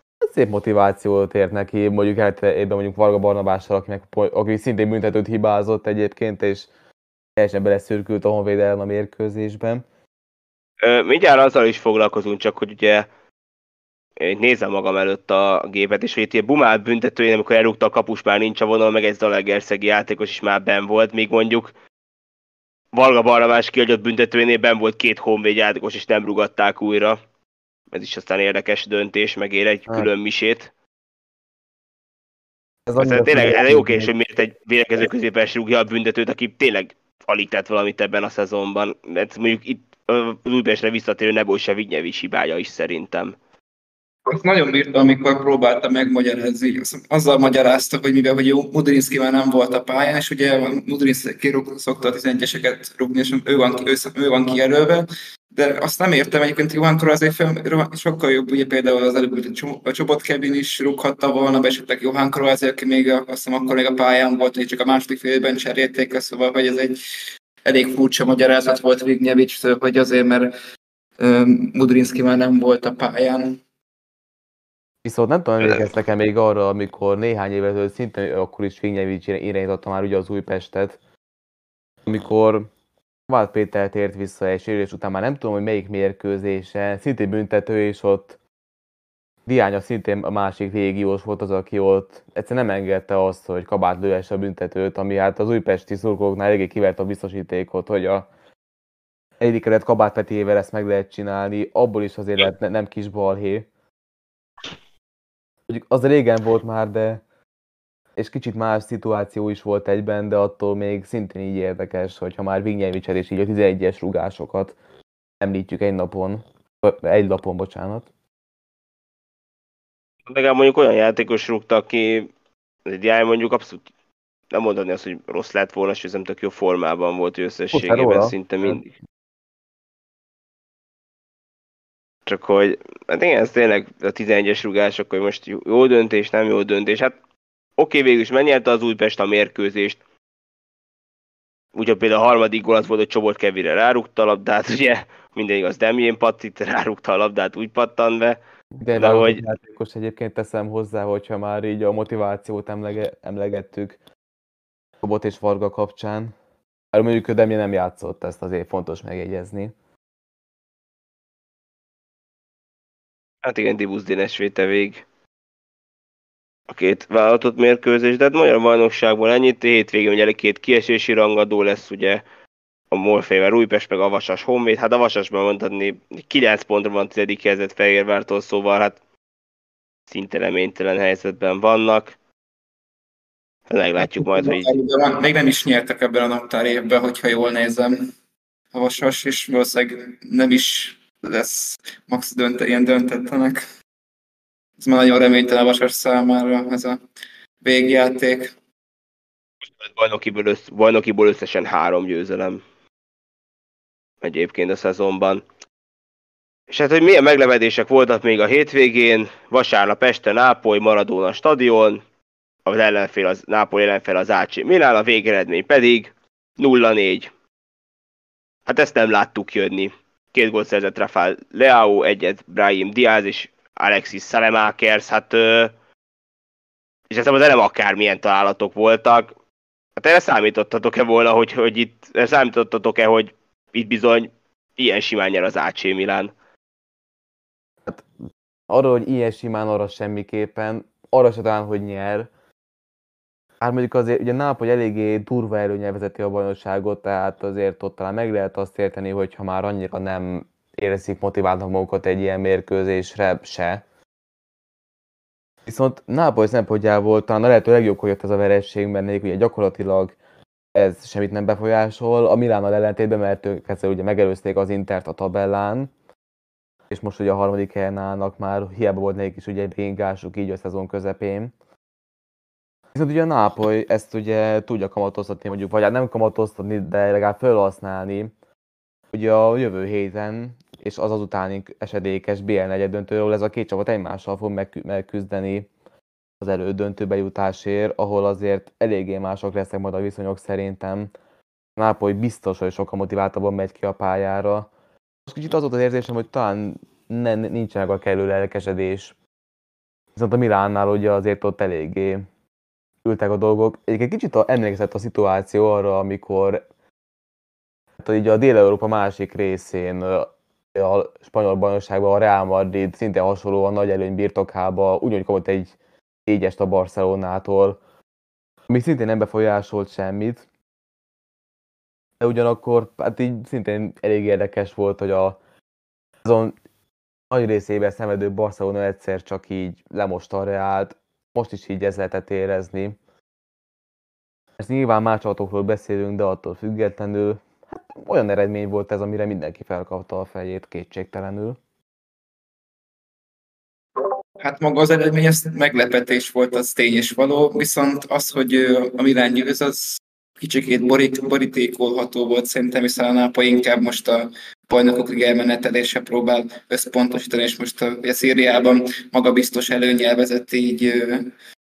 Szép motivációt ért neki, mondjuk ebben mondjuk Varga Barnabással, aki, aki szintén büntetőt hibázott egyébként, és teljesen beleszürkült a Honvéd a mérkőzésben. mindjárt azzal is foglalkozunk, csak hogy ugye én nézem magam előtt a gépet, és hogy itt ilyen bumált büntetőjén, amikor elrúgta a kapus, már nincs a vonal, meg egy Zalagerszegi játékos is már ben volt, míg mondjuk Valga Barnabás kiadott büntetőjénél ben volt két honvéd játékos, és nem rugatták újra. Ez is aztán érdekes döntés, megér egy hát. külön misét. Ez aztán tényleg ez jó kérdés, hogy miért egy védekező középes rúgja a büntetőt, aki tényleg alig tett valamit ebben a szezonban. Mert mondjuk itt az Újpestre visszatérő Nebó Vignyevics hibája is szerintem. Azt nagyon bírta, amikor próbálta megmagyarázni. Azzal magyarázta, hogy mivel hogy jó, Mudrinski már nem volt a pályán, és ugye Mudrinski szokta a 11-eseket rúgni, és ő van, ő, ő van kijelölve, de azt nem értem, egyébként Ivankor azért fel, sokkal jobb, ugye például az előbb a Csobot Kevin is rúghatta volna, be esetleg Johan Kroázi, aki még a, azt hiszem akkor még a pályán volt, hogy csak a második félben cserélték, szóval hogy ez egy elég furcsa magyarázat volt Vignyevics, hogy azért, mert Mudrinski már nem volt a pályán. Viszont nem tudom, emlékeztek-e még arra, amikor néhány évvel ezelőtt szintén akkor is Vignyevics irányította már ugye az Újpestet, amikor Vált Péter tért vissza egy sérülés után, már nem tudom, hogy melyik mérkőzése, szintén büntető, és ott Diánya szintén a másik régiós volt az, aki ott egyszerűen nem engedte azt, hogy kabát lőesse a büntetőt, ami hát az újpesti szurkolóknál eléggé kivert a biztosítékot, hogy a egyik keret kabát Petével ezt meg lehet csinálni, abból is azért lehet nem kis balhé. Az régen volt már, de és kicsit más szituáció is volt egyben, de attól még szintén így érdekes, hogyha már Vignyevicsel és így a 11-es rugásokat említjük egy napon, egy lapon, bocsánat. Legalább mondjuk olyan játékos rúgta, aki egy mondjuk abszolút nem mondani azt, hogy rossz lett volna, és nem tök jó formában volt összességében szinte mindig. Csak hogy, hát igen, ez tényleg a 11-es rugások, hogy most jó döntés, nem jó döntés. Hát Oké, végül is megnyerte az Újpest a mérkőzést. Ugye például a harmadik gól az volt, hogy Csobot Kevire rárúgta a labdát, ugye minden igaz, Demjén Pattit rárúgta a labdát, úgy pattan be. De, de hogy... játékos egyébként teszem hozzá, hogyha már így a motivációt emlege, emlegettük Csobot és Varga kapcsán. Mert mondjuk Demjén nem játszott, ezt azért fontos megjegyezni. Hát igen, Dibusz Dines véte vég a két vállalatot mérkőzés, de hát magyar bajnokságból ennyit, hétvégén ugye két kiesési rangadó lesz, ugye a Morfével Újpest, meg a Vasas Honvéd, hát a Vasasban mondhatni 9 pontra van 10. helyzet Fehérvártól, szóval hát szinte reménytelen helyzetben vannak. Meglátjuk majd, hogy... Még nem is nyertek ebben a naptár évben, hogyha jól nézem a Vasas, és valószínűleg nem is lesz max dönt, ilyen döntetlenek ez már nagyon reménytelen a Vasas számára ez a végjáték. Bajnokiból, össz, bajnokiból összesen három győzelem egyébként a szezonban. És hát, hogy milyen meglevedések voltak még a hétvégén, vasárnap este Nápoly Maradona stadion, az ellenfél az, Nápoly ellenfél az AC Milán, a végeredmény pedig 0-4. Hát ezt nem láttuk jönni. Két gólt szerzett Rafael Leao, egyet Brahim Diaz, és Alexis Salemakers, hát és ez nem akármilyen találatok voltak. Hát erre számítottatok-e volna, hogy, hogy itt, számítottatok-e, hogy itt bizony ilyen simán nyer az AC Milán? Hát, arra, hogy ilyen simán, arra semmiképpen, arra se talán, hogy nyer. Hát mondjuk azért, ugye Nápoly eléggé durva előnyel vezeti a bajnokságot, tehát azért ott talán meg lehet azt érteni, hogy ha már annyira nem érzik motiválnak magukat egy ilyen mérkőzésre se. Viszont Nápoly szempontjából talán a lehető legjobb, hogy jött ez a veresség, mert nekik ugye gyakorlatilag ez semmit nem befolyásol. A Milánnal ellentétben, mert ők ezzel ugye megelőzték az Intert a tabellán, és most ugye a harmadik helyen állnak már, hiába volt nekik is ugye egy ringásuk így a szezon közepén. Viszont ugye a Nápoly ezt ugye tudja kamatoztatni, mondjuk, vagy hát nem kamatoztatni, de legalább felhasználni. Ugye a jövő héten és az azutáni esedékes BL negyed döntőről ez a két csapat egymással fog megküzdeni az elődöntőbe jutásért, ahol azért eléggé mások lesznek majd a viszonyok szerintem. Nápoly biztos, hogy sokkal motiváltabban megy ki a pályára. Most kicsit az volt az érzésem, hogy talán ne, nincsenek a kellő lelkesedés. Viszont a Milánnál ugye azért ott eléggé ültek a dolgok. Egyébként kicsit emlékezett a szituáció arra, amikor hát így a Dél-Európa másik részén a spanyol bajnokságban a Real Madrid szinte hasonlóan nagy előny birtokába, ugyanúgy kapott egy négyest a Barcelonától, ami szintén nem befolyásolt semmit, de ugyanakkor hát így szintén elég érdekes volt, hogy a azon nagy részében szenvedő Barcelona egyszer csak így lemosta a Reált, most is így ez lehetett érezni. Ezt nyilván más csapatokról beszélünk, de attól függetlenül olyan eredmény volt ez, amire mindenki felkapta a fejét kétségtelenül. Hát maga az eredmény, ez meglepetés volt, az tény és való, viszont az, hogy a Milán győz, az kicsikét borít, borítékolható volt szerintem, hiszen a Nápa inkább most a bajnokok liga elmenetelése próbál összpontosítani, és most a, a Szíriában magabiztos előnyel vezet, így,